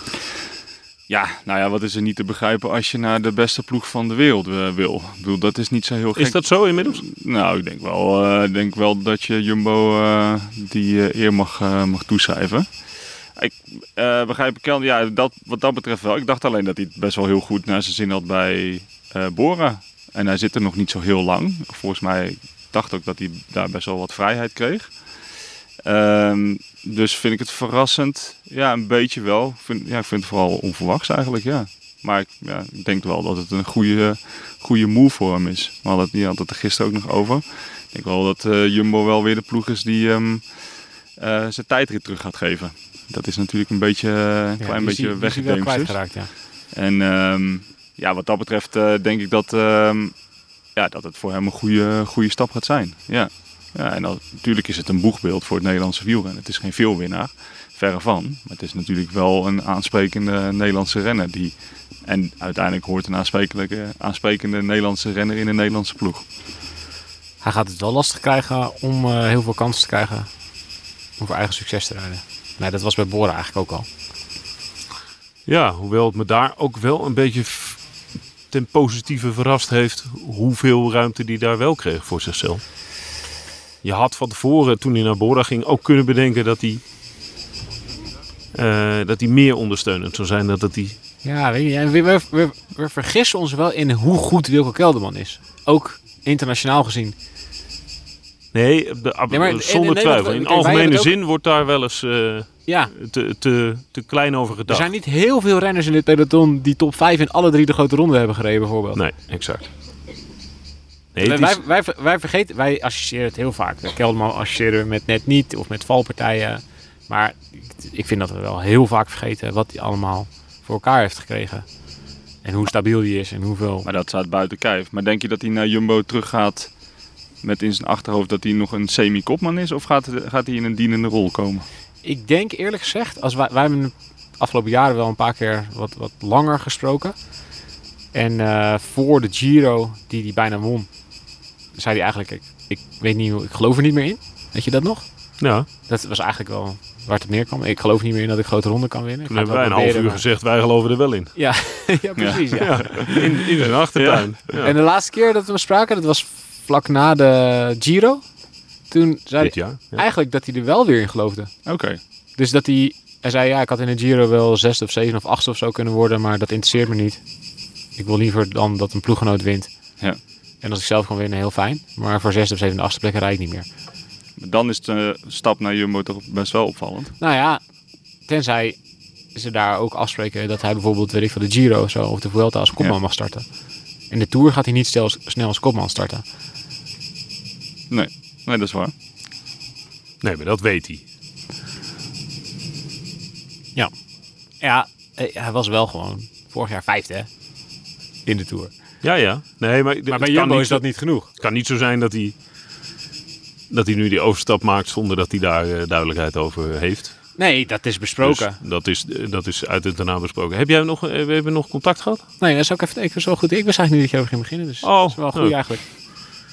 Ja, nou ja, wat is er niet te begrijpen als je naar de beste ploeg van de wereld eh, wil? Ik bedoel, dat is niet zo heel gek. Is dat zo inmiddels? Nou, ik denk wel, eh, ik denk wel dat je Jumbo eh, die eh, eer mag, eh, mag toeschrijven. Ik eh, begrijp ik wel, ja, dat, wat dat betreft wel. Ik dacht alleen dat hij het best wel heel goed naar zijn zin had bij eh, Bora. En hij zit er nog niet zo heel lang. Volgens mij ik dacht ook dat hij daar best wel wat vrijheid kreeg. Ehm, dus vind ik het verrassend. Ja, een beetje wel. Ik Vind, ja, ik vind het vooral onverwachts eigenlijk, ja. Maar ik, ja, ik denk wel dat het een goede, goede move voor hem is. We hadden het, die had het er gisteren ook nog over. Ik denk wel dat eh, Jumbo wel weer de ploeg is die hem eh, zijn tijdrit terug gaat geven. Dat is natuurlijk een beetje eh, een klein beetje weggedemd. kwijtgeraakt, ja. En ehm, ja, wat dat betreft eh, denk ik dat, ehm, ja, dat het voor hem een goede, goede stap gaat zijn. Ja. Ja, en dan- natuurlijk is het een boegbeeld voor het Nederlandse wielrennen. Het is geen veelwinnaar, verre van. Maar het is natuurlijk wel een aansprekende Nederlandse renner. Die, en uiteindelijk hoort een aansprekelijke, aansprekende Nederlandse renner in een Nederlandse ploeg. Hij gaat het wel lastig krijgen om eh, heel veel kansen te krijgen om voor eigen succes te rijden. Nee, dat was bij Bora eigenlijk ook al. Ja, hoewel het me daar ook wel een beetje f- ten positieve verrast heeft hoeveel ruimte die daar wel kreeg voor zichzelf. Je had van tevoren, toen hij naar Bora ging, ook kunnen bedenken dat hij, eh, dat hij meer ondersteunend zou zijn. dan Dat hij, Ja, weet je, en we, we, we, we vergissen ons wel in hoe goed Wilco Kelderman is. Ook internationaal gezien. nee, de- ab- Nee, maar in- in zonder Nederland- twijfel. In kijk, wij hebben algemene het ook- zin wordt daar wel eens eh, Ja, te, te, te klein over er gedacht. zijn niet heel veel renners in dit peloton die top 5 in alle drie de grote ronden hebben gereden bijvoorbeeld. Nee, exact. Nee, het wij, is- wij, wij, wij vergeten, wij associëren het heel vaak. Kelderman associëren we met net niet of met valpartijen. Maar ik- ik vind dat we wel heel vaak vergeten wat hij allemaal voor elkaar heeft gekregen. En hoe stabiel die is en hoeveel. Maar dat staat buiten kijf. Maar denk je dat hij naar Jumbo teruggaat met in zijn achterhoofd dat hij nog een semi-kopman is? Of gaat, gaat hij in een dienende rol komen? Ik denk eerlijk gezegd, als wij, wij hebben de afgelopen jaren wel een paar keer wat, wat langer gesproken. En eh, voor de Giro, die hij bijna won, zei hij eigenlijk: ik, ik weet niet hoe, ik geloof er niet meer in. Weet je dat nog? ja, Dat was eigenlijk wel waar het op neerkwam. Ik geloof niet meer in dat ik grote ronden kan winnen. Ik toen ga het hebben wij een half wel proberen, uur maar- gezegd, wij geloven er wel in. Ja, ja precies. Ja. In, in zijn achtertuin. Ja. En de laatste keer dat we hem spraken, dat was vlak na de Giro. Toen zei Dit hij jaar. Ja. eigenlijk dat hij er wel weer in geloofde. Oké. Dus dat hij, hij zei, ja, ik had in de Giro wel zesde of zeven of achtste of zo kunnen worden, maar dat interesseert me niet. Ik wil liever dan dat een ploeggenoot wint. Ja. En als ik zelf kan winnen, heel fijn. Maar voor zesde of zevende, achtste plekken rijd ik niet meer. Maar Dan is de stap naar Jumbo toch best wel opvallend. Nou ja, tenzij ze daar ook afspreken dat hij bijvoorbeeld, weet ik van de Giro of zo, of de Vuelta als kopman Ja. mag starten. In de Tour gaat hij niet stel- snel als kopman starten. Nee, nee dat is waar. Nee, maar dat weet hij. Ja. Ja, eh, hij was wel gewoon vorig jaar vijfde hè? in de Tour. Ja, ja. Nee, maar, Maar bij Jumbo is dat niet genoeg. Het kan niet zo zijn dat hij, dat hij nu die overstap maakt zonder dat hij daar eh, duidelijkheid over heeft. Nee, dat is Dus besproken. dat, is, eh, dat is uit het daarna besproken. Heb jij nog, eh, we hebben nog contact gehad? Nee, dat is ook even. Ik was wel goed. Ik wist eigenlijk niet dat je over ging beginnen. Dus Oh, dat is wel goed ja. eigenlijk. was